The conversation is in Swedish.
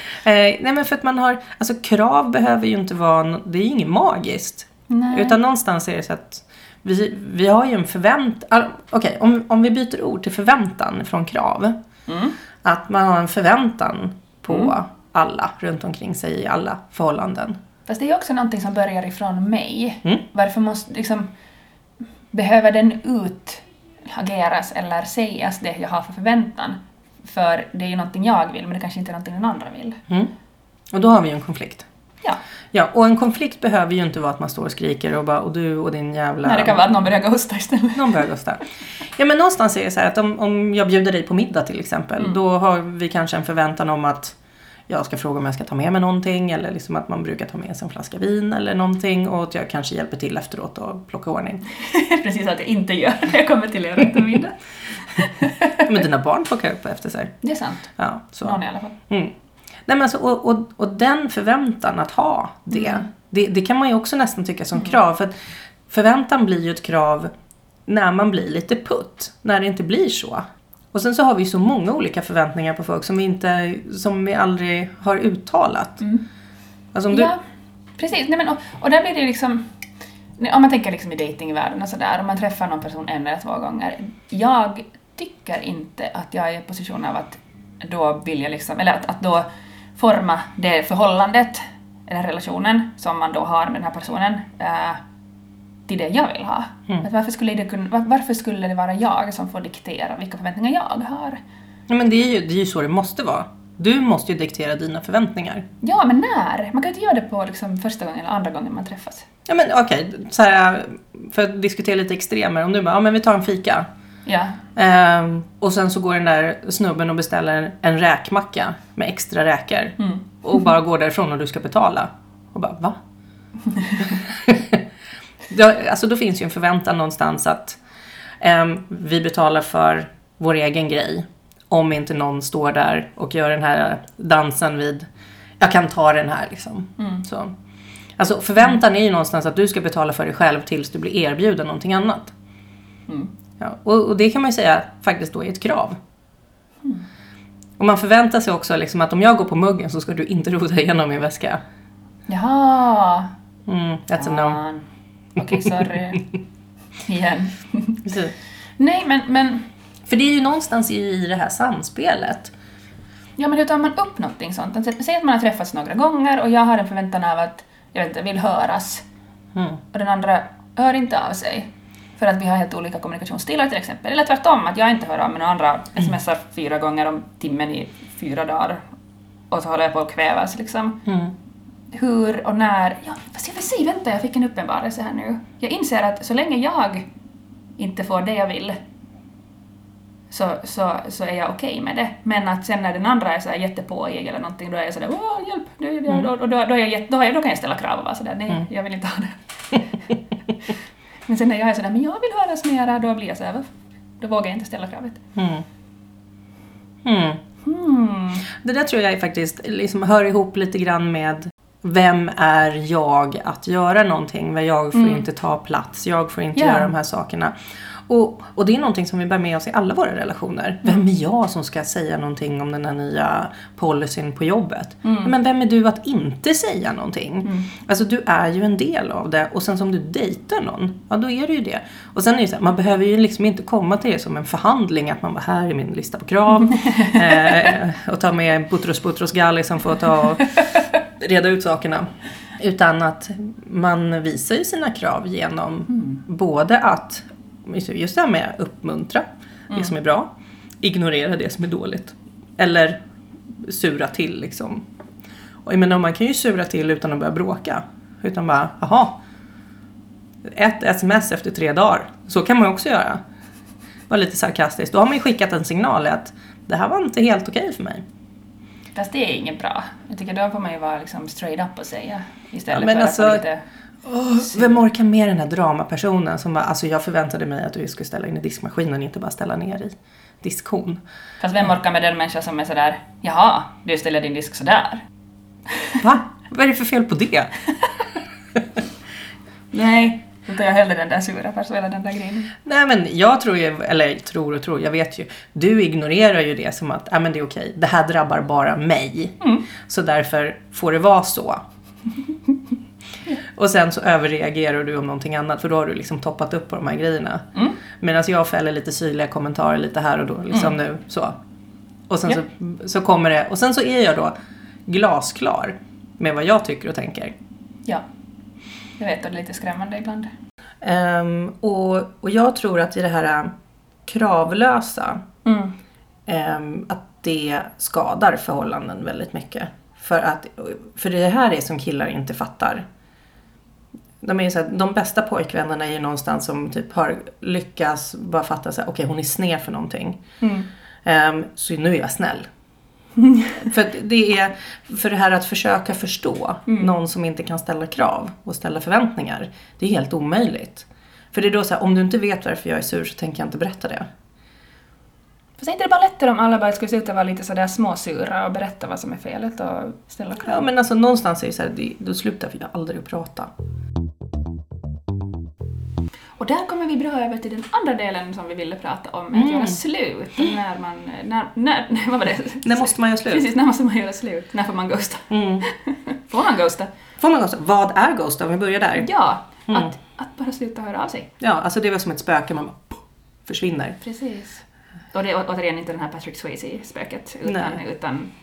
Eh, nej men för att man har, alltså krav behöver ju inte vara, det är ju inget magiskt. Nej. Utan någonstans är det så att vi, vi har ju en förväntan, okej om, om vi byter ord till förväntan från krav. Mm. Att man har en förväntan på Mm. alla runt omkring sig i alla förhållanden. Fast det är också någonting som börjar ifrån mig. Mm. Varför måste liksom... Behöver den utageras eller sägas det jag har för förväntan? För det är ju någonting jag vill, men det kanske inte är någonting den andra vill. Mm. Och då har vi ju en konflikt. Ja. Ja, och en konflikt behöver ju inte vara att man står och skriker och bara och du och din jävla... Nej, det kan vara att någon börjar ghosta istället. Någon börjar rösta. Ja men någonstans är det så här att om, om jag bjuder dig på middag till exempel. Mm. Då har vi kanske en förväntan om att jag ska fråga om jag ska ta med mig någonting. Eller liksom att man brukar ta med sig en flaska vin eller någonting. Och att jag kanske hjälper till efteråt och plockar ordning. Precis att jag inte gör när jag kommer till er eftermiddag. Men dina barn plockar upp efter sig. Det är sant. Ja, så. Någon i alla fall. Mm. Nej, men alltså, och, och, och den förväntan att ha det, Mm. det, det kan man ju också nästan tycka som krav. För förväntan blir ju ett krav när man blir lite putt, när det inte blir så. Och sen så har vi så många olika förväntningar på folk som vi, inte, som vi aldrig har uttalat. Mm. Alltså du, Ja, precis. Nej, men, och, och där blir det ju liksom... Om man tänker liksom i datingvärlden och sådär, om man träffar någon person en eller två gånger. Jag tycker inte att jag är i position av att då vilja liksom, eller att, att då forma det förhållandet, eller relationen, som man då har med den här personen, eh, till det jag vill ha. Mm. Att varför, skulle det kunna, var- varför skulle det vara jag som får diktera vilka förväntningar jag har? ja, men det, är ju, det är ju så det måste vara. Du måste ju diktera dina förväntningar. Ja, men när? Man kan ju inte göra det på liksom första gången eller andra gången man träffas. Ja men okej, så här, för att diskutera lite extremer. Om du bara, ja men vi tar en fika. Ja, Ehm, och sen så går den där snubben och beställer en räkmacka med extra räkor. Mm. Och bara går därifrån och du ska betala. Och bara, va? ja, alltså då finns ju en förväntan någonstans att ehm, vi betalar för vår egen grej. Om inte någon står där och gör den här dansen vid, jag kan ta den här liksom. Mm. Så. Alltså förväntan är ju någonstans att du ska betala för dig själv tills du blir erbjuden någonting annat. Mm. Ja, och, och det kan man ju säga faktiskt då är ett krav. Och man förväntar sig också liksom att om jag går på muggen så ska du inte rota igenom min väska. Jaha. Mm, that's a no. Fan. Okej, sorry. Igen. Nej, men, men... För det är ju någonstans i i det här samspelet. Ja, men hur tar man upp någonting sånt? Alltså, Säg att man har träffats några gånger och jag har en förväntan av att, jag vet inte, vill höras. Mm. Och den andra hör inte av sig. För att vi har helt olika kommunikationsstilar till exempel. Eller tvärtom, att jag inte hör av mig och andra smsar fyra gånger om timmen i fyra dagar. Och så håller jag på att kvävas liksom. Mm. Hur och när... Ja, fast jag se, vänta, jag fick en uppenbarelse här nu. Jag inser att så länge jag inte får det jag vill så, så, så är jag okej med det. Men att sen när den andra är så här jättepåig eller någonting, då är jag sådär åh hjälp, Mm. och då, då, är jag, då, då kan jag ställa krav och vara sådär nej, Mm. jag vill inte ha det. men sen när jag är sådär men jag vill höras mera, då blir jag sådär, då vågar jag inte ställa kravet. Mm. Mm. Hmm. Det där tror jag faktiskt liksom hör ihop lite grann med vem är jag att göra någonting? Jag får Mm. inte ta plats, jag får inte Ja. göra de här sakerna. Och, och det är någonting som vi bär med oss i alla våra relationer. Vem är jag som ska säga någonting om den här nya policyn på jobbet? Men vem är du att inte säga någonting? Alltså du är ju en del av det och sen som du dejtar någon, ja då är du ju det. Och sen är det så här, man behöver ju liksom inte komma till det som en förhandling att man bara här är min lista på krav. eh, och ta med Butros Butros Ghali som får ta och reda ut sakerna. Utan att man visar ju sina krav genom både att, just det här med att uppmuntra det som är bra, ignorera det som är dåligt. Eller sura till liksom. Och jag menar man kan ju sura till utan att börja bråka. Utan bara, jaha. Ett sms efter tre dagar. Så kan man ju också göra. Var lite sarkastiskt. Då har man ju skickat en signal att det här var inte helt okej för mig. Fast det är inget bra. Jag tycker då får man ju vara liksom straight up och säga istället Ja, för alltså- att vara lite... Vem orkar med den här dramapersonen som bara, alltså jag förväntade mig att du skulle ställa in i diskmaskinen, inte bara ställa ner i diskhon. Fast vem orkar med den människa som är sådär ”Jaha, du ställer din disk sådär”? Va? Vad är det för fel på det? Nej, då tar jag hellre den där sura personen, den där grejen. Nej men jag tror ju, eller tror och tror, jag vet ju. Du ignorerar ju det som att, ja men det är okej, det här drabbar bara mig. Mm. Så därför får det vara så. Och sen så överreagerar du om någonting annat för då har du liksom toppat upp på de här grejerna. Mm. Medan jag fäller lite syrliga kommentarer lite här och då liksom nu så. Och sen Ja. så, så kommer det, och sen så är jag då glasklar med vad jag tycker och tänker. Ja. Jag vet att det är lite skrämmande ibland. Ehm, och, och jag tror att i det här kravlösa, Mm. ehm, att det skadar förhållanden väldigt mycket. För, att, för det här är som killar inte fattar. De, är ju så här, de bästa pojkvännerna är ju någonstans som typ har lyckats bara fatta så här, okej hon är sned för någonting. Mm. Ehm, så nu är jag snäll. för det är, för det här att försöka förstå någon som inte kan ställa krav och ställa förväntningar. Det är helt omöjligt. För det är då så här, om du inte vet varför jag är sur så tänker jag inte berätta det. Fast är inte det bara lättare om alla bara skulle sluta vara lite sådär småsura och berätta vad som är felet och ställa krav? Ja men alltså någonstans är det så här, det, då slutar vi aldrig att prata. Och där kommer vi bra över till den andra delen som vi ville prata om, Mm. att göra slut. När man... När, när, vad var det? När måste man göra slut? Precis, när måste man göra slut? När får man ghosta? Mm. Får man ghosta? Får man ghosta? Vad är ghost om vi börjar där? Ja, Mm. att, att bara sluta höra av sig. Ja, alltså det är väl som ett spöke, man bara försvinner. Precis. Och det är återigen inte den här Patrick Swayze-spöket, utan, Nej. utan